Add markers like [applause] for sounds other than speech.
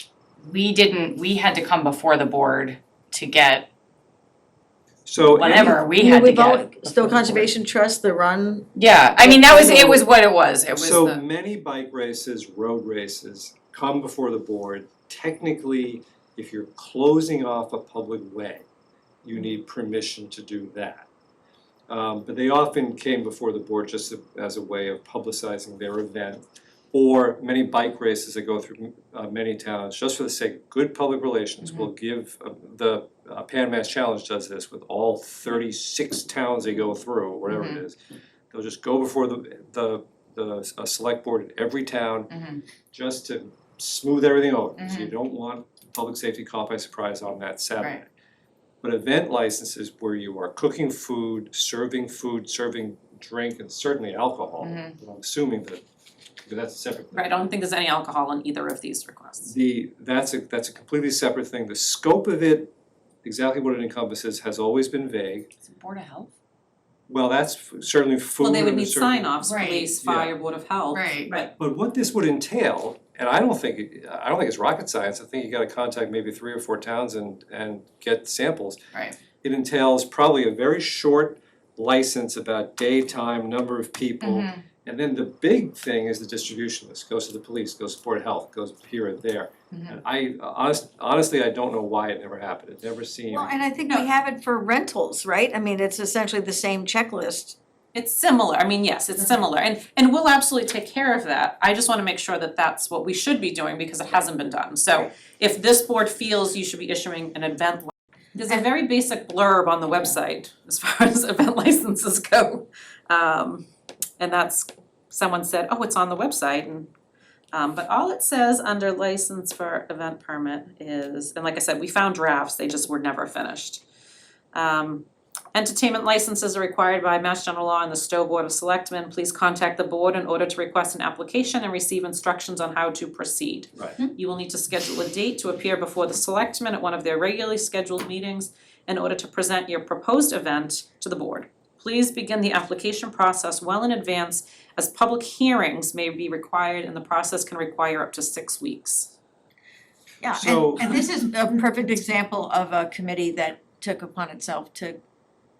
we didn't we had to come before the board to get So. any- whatever we had to We've all- get. Stowe before the board. Conservation Trust, the run, Yeah, I mean that was it was what it was. It was So the many bike races, road races come before the board. Technically, if you're closing off a public way, you need permission to do that. Um, but they often came before the board just a- as a way of publicizing their event. Or many bike races that go through uh, many towns, just for the sake of good public relations, will give, uh, the uh, Pan Mass Challenge does this with all thirty-six towns they go through, or whatever it Mhm. is. They'll just go before the, the, the, a select board in every town, Mhm. just to smooth everything over, because Mm-hmm. you don't want public safety caught by surprise on that Saturday. Right. But event licenses where you are cooking food, serving food, serving drink, and certainly alcohol, Mhm. I'm assuming that, because that's a separate. Mm-hmm. Right, I don't think there's any alcohol in either of these requests. The, that's a, that's a completely separate thing, the scope of it, exactly what it encompasses, has always been vague. Is it Board of Health. Well, that's certainly food Well, they would and need certain- sign offs, Right. police, Yeah. fire, board of health. Right. But But what this would entail, and I don't think, it- I don't think it's rocket science, I think you gotta contact maybe three or four towns and, and get samples. Right. It entails probably a very short license about daytime, number of people. Mhm. And then the big thing is the distribution list, goes to the police, goes to Board of Health, goes here and there. Mhm. And I, honest, honestly, I don't know why it never happened, it never seemed. well, and I think we have it for rentals, right? I mean, it's essentially the same checklist. it's similar, I mean, yes, it's similar, and and we'll absolutely take care of that. I just wanna make sure that that's what we should be doing because it hasn't been done. So if this board feels you should be issuing an event, li- there's a very basic blurb on the website as far [laughs] as event licenses go. Um, and that's, someone said, oh, it's on the website and um, but all it says under license for event permit is, and like I said, we found drafts, they just were never finished. Um, entertainment licenses are required by Mass General Law and the Stowe Board of Selectmen. Please contact the board in order to request an application and receive instructions on how to proceed. Right. You will need to schedule a date to appear before the selectmen at one of their regularly scheduled meetings in order to present your proposed event to the board. Please begin the application process well in advance as public hearings may be required and the process can require up to six weeks. Yeah, So- and and this is a perfect example of a committee that took upon itself to